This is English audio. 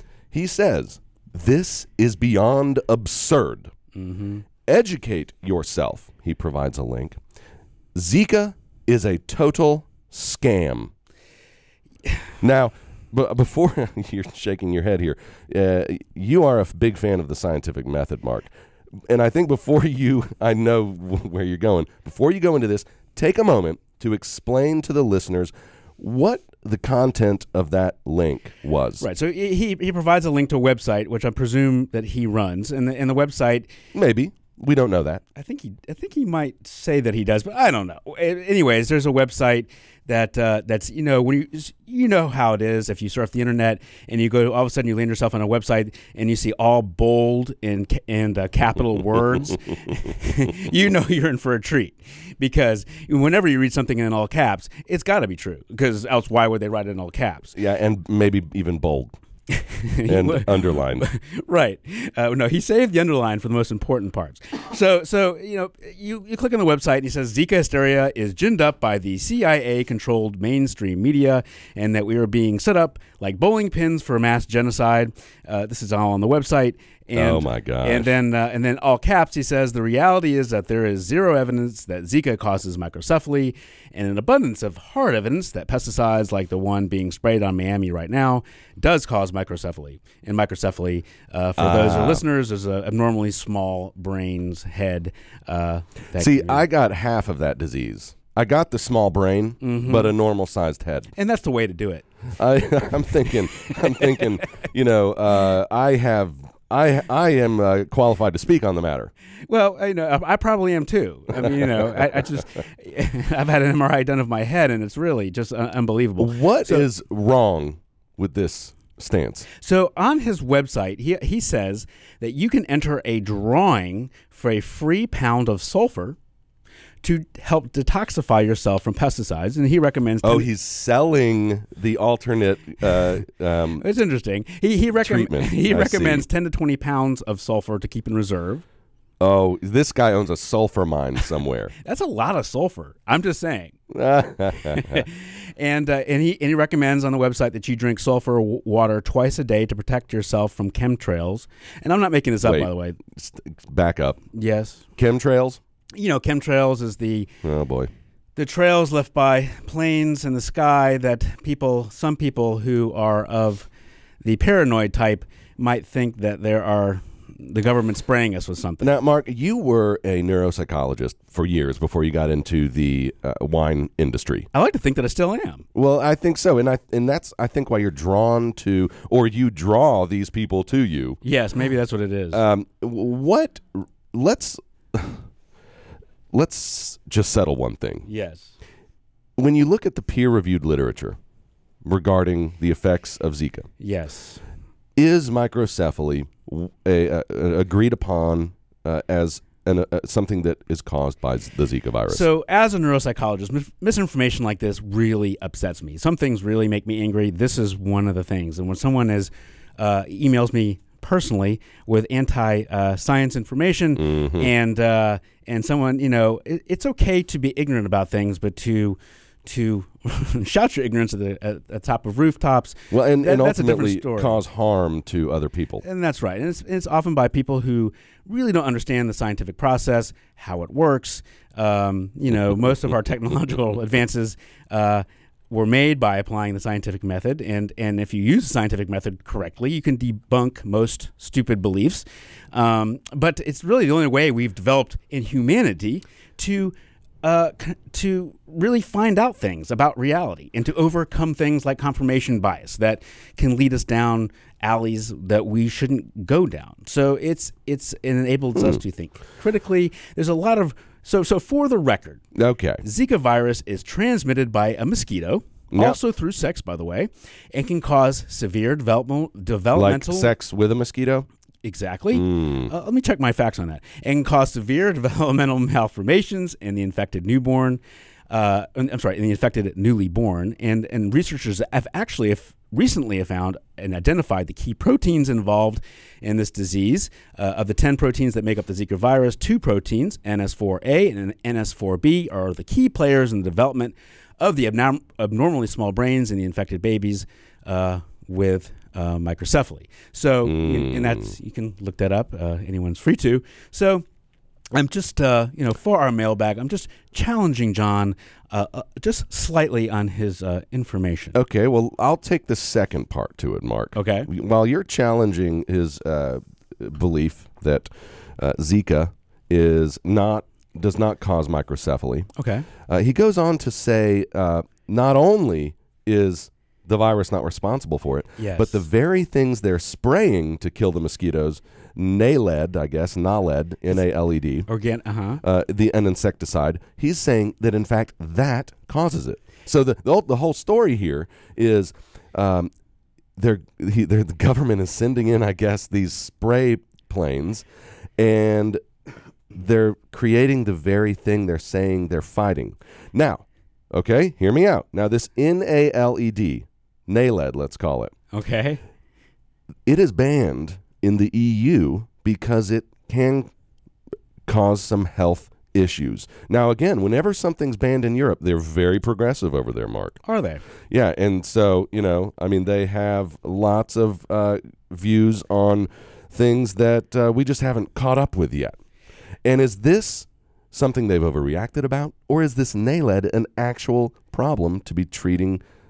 He says, This is beyond absurd. Mm-hmm. Educate yourself. He provides a link. Zika is a total scam. Now, b- before you're shaking your head here, uh, you are a f- big fan of the scientific method, Mark. And I think before you, I know w- where you're going. Before you go into this, take a moment to explain to the listeners what the content of that link was. Right. So he he he provides a link to a website, which I presume that he runs, and the, and the website. Maybe we don't know that. I think he I think he might say that he does, but I don't know. A- Anyways, there's a website that uh, that's you know when you you know how it is if you surf the internet and you go all of a sudden you land yourself on a website and you see all bold and ca- and uh, capital words, you know you're in for a treat because whenever you read something in all caps, it's got to be true because else why would they write it in all caps? Yeah, and maybe even bold and underlined. right. Uh, no, he saved the underline for the most important parts. So, so you know, you, you click on the website and he says Zika hysteria is ginned up by the CIA-controlled mainstream media, and that we are being set up like bowling pins for mass genocide. Uh, this is all on the website. And, Oh, my gosh. And then, uh, and then all caps. He says the reality is that there is zero evidence that Zika causes microcephaly, and an abundance of hard evidence that pesticides like the one being sprayed on Miami right now does cause microcephaly. And microcephaly, uh, for those who are listeners, is an abnormally small brain's head. Uh, that See, can be- I got half of that disease. I got the small brain, but a normal sized head. and that's the way to do it. I, I'm thinking, I'm thinking, you know, uh, I have, I, I am uh, qualified to speak on the matter. Well, I- you know, I, I probably am too. I mean, you know, I, I just I've had an MRI done of my head, and it's really just uh, unbelievable. What is wrong with this stance? So on his website, he, he says that you can enter a drawing for a free pound of sulfur to help detoxify yourself from pesticides, and he recommends. Oh, he's selling the alternate. Uh, um, it's interesting. He he, recomm- Treatment, he I recommends see. ten to twenty pounds of sulfur to keep in reserve. oh, this guy owns a sulfur mine somewhere. That's a lot of sulfur. I'm just saying. and uh, and he and he recommends on the website that you drink sulfur w- water twice a day to protect yourself from chemtrails. And I'm not making this up, Wait. by the way. St- Back up, Yes, chemtrails. you know, chemtrails is the Oh boy. the trails left by planes in the sky that people, some people who are of the paranoid type, might think that there are the government spraying us with something. Now, Mark, you were a neuropsychologist for years before you got into the uh, wine industry. I like to think that I still am. Well, I think so, and I and that's I think why you're drawn to, or you draw these people to you. Yes, maybe that's what it is. Um, w- what? Let's let's just settle one thing. yes. When you look at the peer-reviewed literature regarding the effects of Zika, Yes. is microcephaly w- a, a, a- agreed upon uh, as an, uh, something that is caused by z- the Zika virus. So, as a neuropsychologist, mis- misinformation like this really upsets me. Some things really make me angry. This is one of the things. And when someone is uh, emails me personally with anti-science information, Mm-hmm. and uh, and someone, you know, it, it's okay to be ignorant about things, but to to shout your ignorance at the at, at top of rooftops. well, and, that- and that's a different ultimately story. cause harm to other people. And that's right. And it's, it's often by people who really don't understand the scientific process, how it works. Um, you know, most of our technological advances uh, were made by applying the scientific method. And, and if you use the scientific method correctly, you can debunk most stupid beliefs. Um, but it's really the only way we've developed in humanity to. Uh, c- to really find out things about reality and to overcome things like confirmation bias that can lead us down alleys that we shouldn't go down. So it's it's it enables us to think critically. There's a lot of so so for the record, Okay. Zika virus is transmitted by a mosquito, Yep. also through sex, by the way, and can cause severe developmental Like developmental sex with a mosquito? Exactly. Uh, let me check my facts on that. And cause severe developmental malformations in the infected newborn. Uh, in- I'm sorry, in the infected newly born. And and researchers have actually have recently have found and identified the key proteins involved in this disease. Uh, of the 10 proteins that make up the Zika virus, two proteins, NS4A and NS4B, are the key players in the development of the abnorm- abnormally small brains in the infected babies. Uh, with uh, microcephaly. So, and- and that's you can look that up. Uh, anyone's free to. So, I'm just uh, you know for our mailbag, I'm just challenging John uh, uh, just slightly on his uh, information. Okay, well, I'll take the second part to it, Mark. Okay. While you're challenging his uh, belief that uh, Zika is not does not cause microcephaly, Okay. uh, he goes on to say uh, not only is the virus not responsible for it, Yes. but the very things they're spraying to kill the mosquitoes, NALED, I guess, NALED, N A L E D, Organ. Uh huh. uh, the an insecticide. He's saying that in fact that causes it. So the the, whole- the whole story here is. Um, they're, he, they're, the government is sending in, I guess, these spray planes, and they're creating the very thing they're saying they're fighting. Now, okay, hear me out. Now, this N A L E D, NALED, let's call it Okay. it is banned in the EU because it can cause some health issues. Now, again, whenever something's banned in Europe, they're very progressive over there, Mark. Are they? Yeah, and so, you know, I mean, they have lots of uh, views on things that uh, we just haven't caught up with yet. And is this something they've overreacted about, or is this NALED an actual problem to be treating